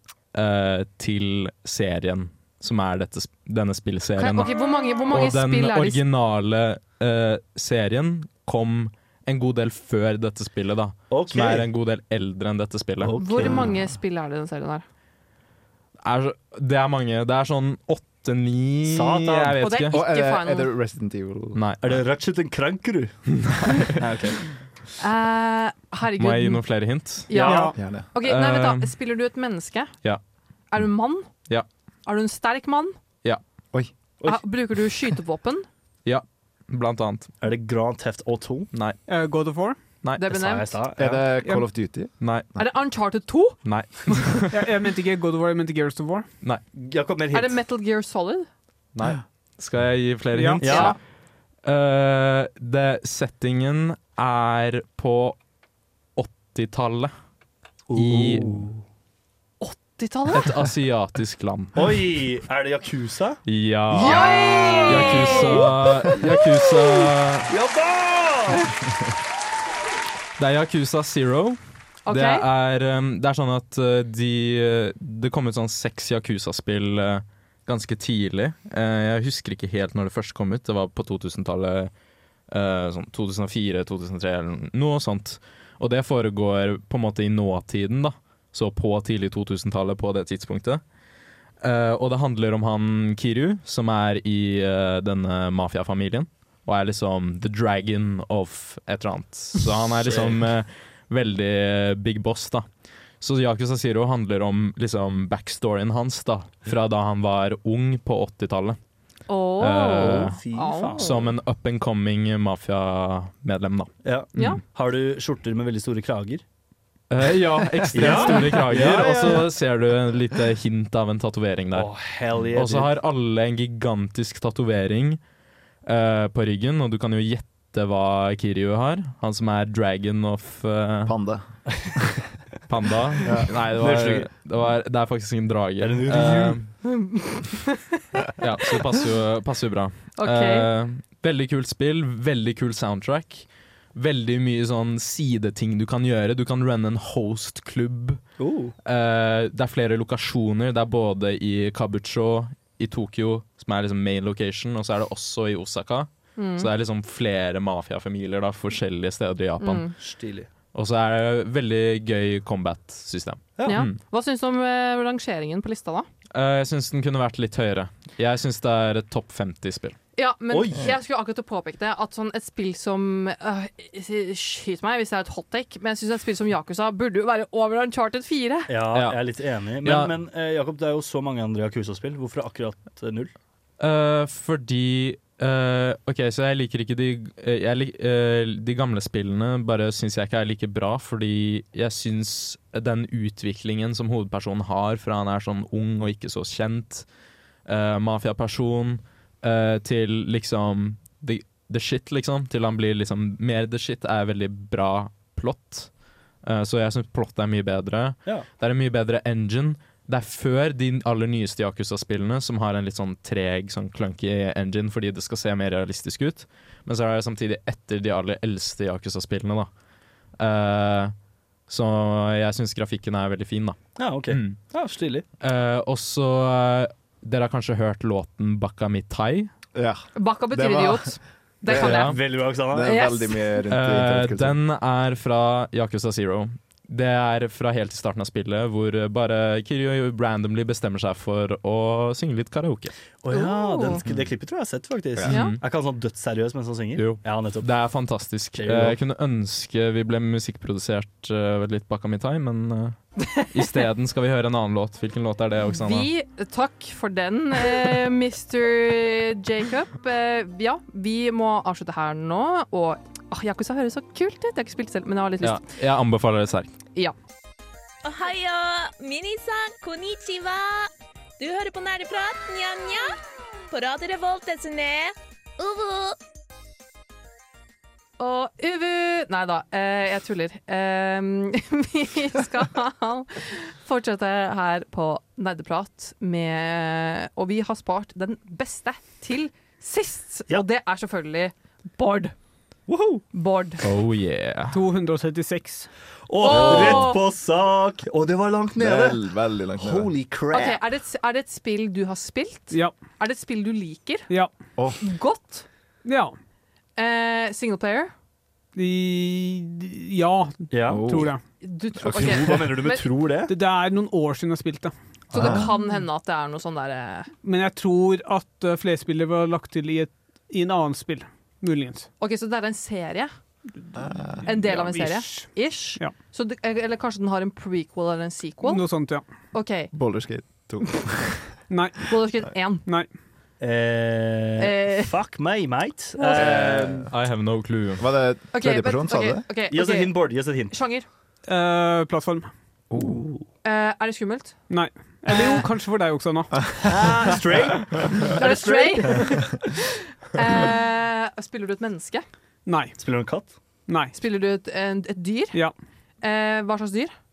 eh, til serien, som er dette, sp- denne spillserien. Kan- da. ok, hvor mange, hvor mange Og den spill er det i- originale eh, serien kom en god del før dette spillet, da. ok. Som er en god del eldre enn dette spillet. Ok. Hvor mange spill er det i den serien her? Er, så- det er mange. Det er sånn åtte-ni Satan. Jeg Og vet det er ikke. Og er det, Final- er det Resident Evil? Nei. Er det Ratchet and Crankerud? Nei, ok. Eh, herregud. Må jeg gi noen flere hint? Ja. Ja. Gjerne. Ok, nei, vent da. Eh, Spiller du et menneske? ja. Er du en mann? Ja. Er du en sterk mann? Oi. Oi. Ha- Bruker du skytevåpen? Blant annet. Er det Grand Theft Auto? Nei. Eh, God of War. Nei. Det ble Sa jeg i nevnt. stad? Er Ja. det Call of Duty? Nei. Er det Uncharted 2? Nei. Jeg, jeg mente ikke God of War, jeg mente Gears of War. Jakob, mer hit. Er det Metal Gear Solid? Nei. Skal jeg gi flere Ja. hint? Ja. Eh, det, settingen er på 80-tallet. I- Oh. 80-tallet? Et asiatisk land. Oi! Er det Yakuza? Ja. Yakuza. Yakuza, Yakuza Ja da! Det er Yakuza Zero. Ok. Det, er, um, det er sånn at uh, de uh, Det kom ut sånn seks Yakuza-spill uh, ganske tidlig. Uh, jeg husker ikke helt når det først kom ut. Det var på 2000-tallet. Uh, sånn 2004-2003 eller noe sånt. Og det foregår på en måte i nåtiden, da. Så på tidlig 2000-tallet på det tidspunktet. Eh, og det handler om han Kiryu, som er i eh, denne mafiafamilien. Og er liksom the dragon of et eller annet. Så han er liksom eh, veldig eh, big boss, da. Så Yakuza Zero handler om liksom backstoryen hans, da. Fra da han var ung på 80-tallet. Åh. Eh, Fy Au. faen. Som en up and coming mafiamedlem, da. Ja. Ja. Har du skjorter med veldig store krager? Eh, ja, ekstremt Ja. store krager. Ja, ja, ja. Og så ser du et lite hint av en tatovering der. hell Og så har alle en gigantisk tatovering eh, på ryggen, og du kan jo gjette hva Kiryu har. Han som er dragon of eh, Panda. panda. Nei, det, Det var, husker jeg ikke. det, var, det er faktisk en drage. Er det en Eh, ja, så det passer jo, passer jo bra. Ok. Eh, veldig kult spill, veldig kul soundtrack. Veldig mye sånn sideting du kan gjøre. Du kan runne en hostklubb. oh. Eh, det er flere lokasjoner. Det er både i Kabucho, i Tokyo, som er liksom main location, og så er det også i Osaka. Mm. Så det er liksom flere mafiafamilier da, forskjellige steder i Japan. Mm. Stilig. Og så er det veldig gøy combat-system. Ja. Ja. Mm. Hva syns du om eh, rangeringen på lista, da? Eh, jeg syns den kunne vært litt høyere. Jeg syns det er et topp 50-spill. Ja, men Oi. jeg skulle akkurat til å påpeke det. At sånn et spill som øh, Skyt meg hvis det er et hot take, men jeg syns et spill som Yakuza burde jo være over Uncharted 4. Ja, Ja. jeg er litt enig. Men, Ja. men eh, Jakob, det er jo så mange andre Yakuza-spill. Hvorfor akkurat eh, null? Eh, fordi eh, OK, så jeg liker ikke de eh, jeg, lik- eh, De gamle spillene bare syns jeg ikke er like bra, fordi jeg syns den utviklingen som hovedpersonen har fra han er sånn ung og ikke så kjent, eh, mafiaperson, eh, til liksom the, the shit, liksom, til han blir liksom mer the shit, er veldig bra plott. Eh, så jeg syns plott er mye bedre. Ja. Det er en mye bedre engine. Det er før de aller nyeste Yakuza-spillene, som har en litt sånn treg, sånn clunky engine fordi det skal se mer realistisk ut. Men så er det samtidig etter de aller eldste Yakuza-spillene, da. Eh, så jeg syns grafikken er veldig fin, da. Ja, OK. Mm. Ja, Stilig. Eh, og så eh, Dere har kanskje hørt låten 'Bakka Mitai'? Ja. Bakka betyr Det var- idiot. Det kan Ja. jeg. Veldig bra, Det Oksana. er Yes. veldig mye rundt Eh, internettkultur. den er fra Yakuza Zero. Det er fra helt i starten av spillet, hvor eh, bare Kiryu randomly bestemmer seg for å synge litt karaoke. Å ja, Oh. den, sk- det klippet tror jeg jeg har sett, faktisk. Ja. Er ikke han sånn dødsseriøs mens han synger? Jo. Ja, nettopp. Det er fantastisk. Det er jo Eh, Jeg kunne ønske vi ble musikkprodusert eh, litt bak av min time, men eh, Isteden skal vi høre en annen låt. Hvilken låt er det, Oksana? Vi, takk for den, eh, Mr. Jacob. Eh, ja, vi må avslutte her nå. Og oh, Yakuza høres så kult ut. Jeg har ikke spilt selv, men jeg har litt ja, lyst. jeg anbefaler det sterkt. Ja. Ohayo, minisan, konnichiwa. Du hører på Nerdeprat, nja-nja. På Radio Revolt, SNE. Uvu. Og Uvu Nei da, eh, jeg tuller. Eh, vi skal fortsette her på Nerdeprat med Og vi har spart den beste til sist, Ja. og det er selvfølgelig Bård. Woho! Bård. Oh yeah. 236. Og Åh! rett på sak! Og det var langt nede. Vel, veldig langt nede. Holy crap. Ok, er, det et, er det et spill du har spilt? Ja. Er det et spill du liker Ja. godt? Ja. Eh, single player? I- Ja, Ja. Oh. tror jeg. Du tror, Tro, ok. Hva mener du med Men- 'tror' det? Det, det er noen år siden jeg har spilt det. Så det kan hende at det er noe sånn der eh, Men jeg tror at uh, flerspillet var lagt til i, et, i en annen spill. Muligens. Ok, så det er en serie? En del av en Ja, serie? ish. Ish? Ja. Så det, eh, eller kanskje den har en prequel eller en sequel? Noe sånt, ja. OK. Baldur's Gate 2. Nei. Baldur's Gate 1. Nei. Eh, Eh. fuck meg, mate. Eh, I have no clue. Var det Ok, tredjeperson, vent, sa du ok, det? ok, Gi oss et ok. hint, Bård. Gi oss et hint. Uh, Sjanger. Eh, plattform. Eh, er det skummelt? Nei. Eller jo, kanskje for deg også, Anna. Stray? Er det Stray? eh, spiller du et menneske? Nei. Spiller du en katt? Nei. Spiller du et, en, et dyr? Ja. Eh, hva slags dyr?